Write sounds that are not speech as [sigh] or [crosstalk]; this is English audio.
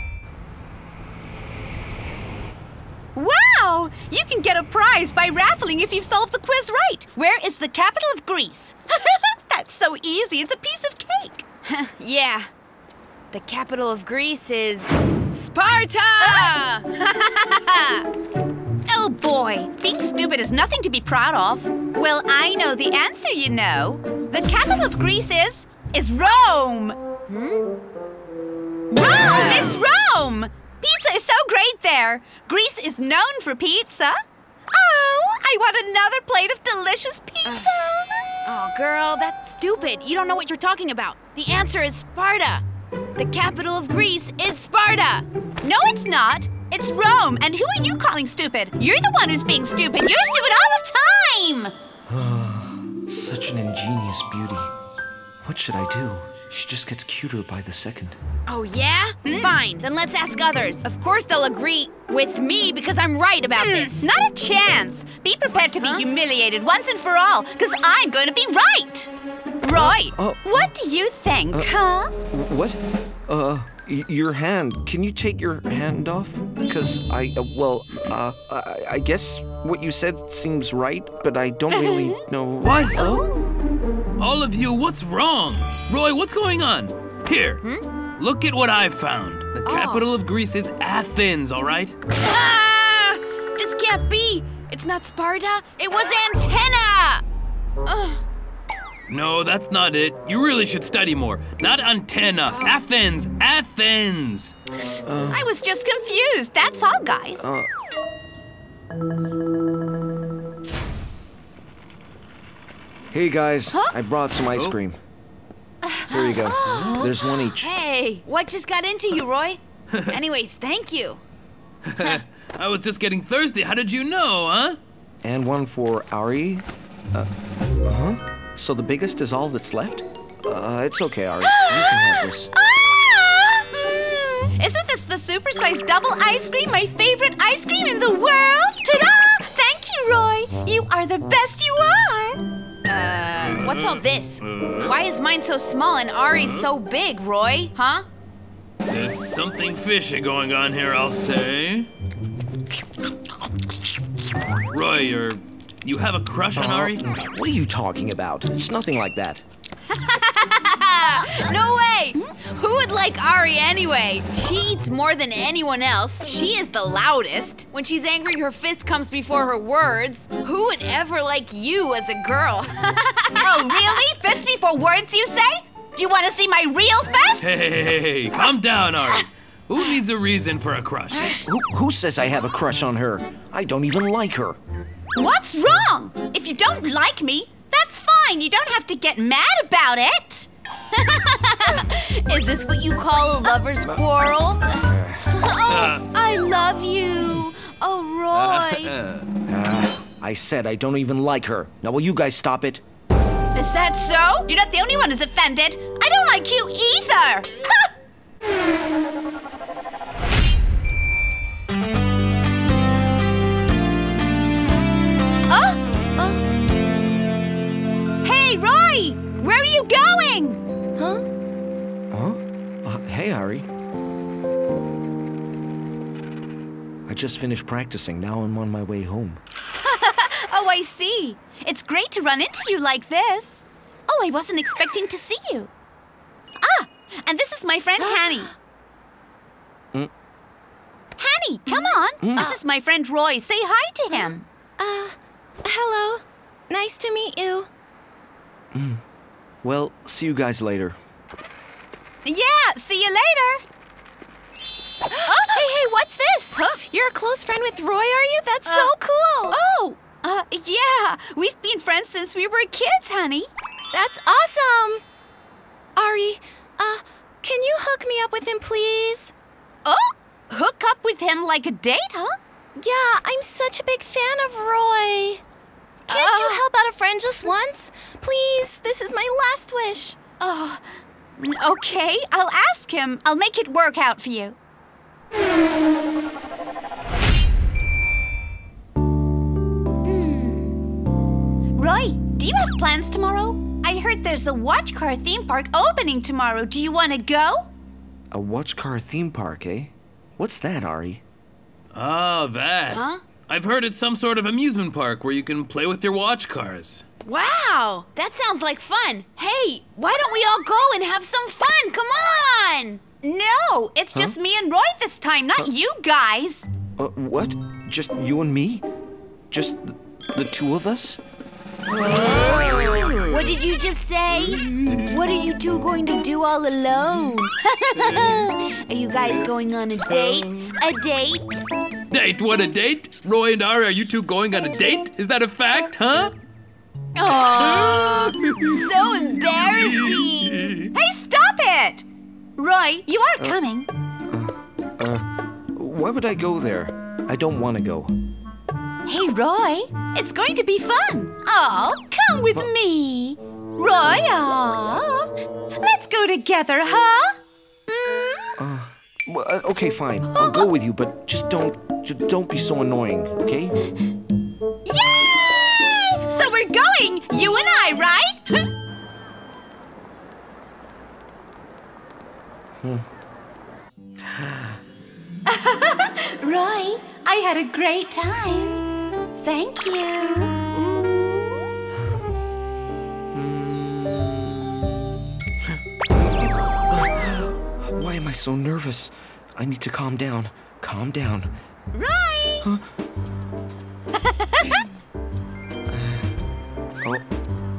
Wow! You can get a prize by raffling if you've solved the quiz right. Where is the capital of Greece? [laughs] That's so easy. It's a piece of cake. [laughs] yeah. The capital of Greece is Sparta! [laughs] oh boy, being stupid is nothing to be proud of. Well, I know the answer, you know. The capital of Greece is is Rome. Hmm? Rome! It's Rome! Pizza is so great there. Greece is known for pizza. Oh, I want another plate of delicious pizza. Oh, girl, that's stupid. You don't know what you're talking about. The answer is Sparta. The capital of Greece is Sparta. No, it's not. It's Rome. And who are you calling stupid? You're the one who's being stupid. You're stupid all the time. [sighs] Such an ingenious beauty. What should I do? She just gets cuter by the second. Oh, yeah? Fine. Then let's ask others. Of course they'll agree with me because I'm right about this. Not a chance. Be prepared to be huh? humiliated once and for all, because I'm going to be right. Roy, uh, what do you think, uh, huh? What? Uh, your hand. Can you take your hand off? Because I, uh, well, uh, I, I, guess what you said seems right, but I don't really [laughs] know. What? All of you, what's wrong? Roy, what's going on? Here, hmm? look at what I found. The oh. capital of Greece is Athens, all right? Ah! This can't be! It's not Sparta, it was Antenna! Ugh. No, that's not it. You really should study more. Not antenna. Oh. Athens. Athens. Uh, I was just confused. That's all, guys. Uh, hey, guys. Huh? I brought some ice cream. Here you go. [gasps] There's one each. Hey, what just got into you, Roy? [laughs] Anyways, thank you. [laughs] I was just getting thirsty. How did you know, huh? And one for Ari. Uh, huh? So the biggest is all that's left? Uh, it's okay, Ari. you can have [gasps] this. Isn't this the supersized double ice cream, my favorite ice cream in the world? Ta-da! Thank you, Roy. You are the best you are. Uh, what's all this? Why is mine so small and Ari's so big, Roy? Huh? There's something fishy going on here, I'll say. Roy, you're you have a crush on Ari? What are you talking about? It's nothing like that. [laughs] [laughs] no way! Who would like Ari anyway? She eats more than anyone else. She is the loudest. When she's angry, her fist comes before her words. Who would ever like you as a girl? [laughs] oh, really? Fist before words, you say? Do you want to see my real fist? Hey, hey, hey, hey, calm down, Ari. Who needs a reason for a crush? Who, who says I have a crush on her? I don't even like her. What's wrong? If you don't like me, that's fine. You don't have to get mad about it. [laughs] Is this what you call a lover's quarrel? [laughs] oh, I love you. Oh, Roy. Uh, [laughs] I said I don't even like her. Now, will you guys stop it? Is that so? You're not the only one who's offended. I don't like you either. oh? oh? Hey, Roy! Where are you going? Huh? Huh? Uh, hey, Ari. I just finished practicing. Now I'm on my way home. [laughs] oh, I see. It's great to run into you like this. Oh, I wasn't expecting to see you. Ah, and this is my friend [gasps] Hanny. Mm. Hanny, come on. Mm. This is my friend Roy. Say hi to him. Uh, hello. Nice to meet you. Mm. Well, see you guys later. Yeah, see you later. oh, [gasps] hey, hey, what's this? Huh? You're a close friend with Roy, are you? That's uh, so cool. Oh, uh, yeah. We've been friends since we were kids, honey. That's awesome. Ari, uh, can you hook me up with him, please? Oh, hook up with him like a date, huh? Yeah, I'm such a big fan of Roy. Can't uh, you help out a friend just once? Please, this is my last wish. Oh, okay. I'll ask him. I'll make it work out for you. Hmm. Roy, do you have plans tomorrow? I heard there's a watch car theme park opening tomorrow. Do you want to go? A watch car theme park, eh? What's that, Ari? Ah, that. Huh? I've heard it's some sort of amusement park where you can play with your watch cars. Wow, that sounds like fun. Hey, why don't we all go and have some fun? Come on! No, it's huh? just me and Roy this time, not you guys. Uh, what? Just you and me? Just the, the two of us? Whoa. What did you just say? What are you two going to do all alone? [laughs] are you guys going on a date? A date? Date? What, a date? Roy and Ari, are you two going on a date? Is that a fact, huh? Oh, so embarrassing. [laughs] Hey, stop it! Roy, you are uh, coming. Uh, uh, why would I go there? I don't want to go. Hey, Roy, it's going to be fun. Oh, come with what? me. Roy, aw. Let's go together, huh? Okay, fine. I'll go with you, but just don't, just don't be so annoying, okay? Yay! So we're going, you and I, right? [laughs] hmm. [laughs] Roy, I had a great time. Thank you. So nervous? I need to calm down. Calm down. Right. Huh? [laughs] oh.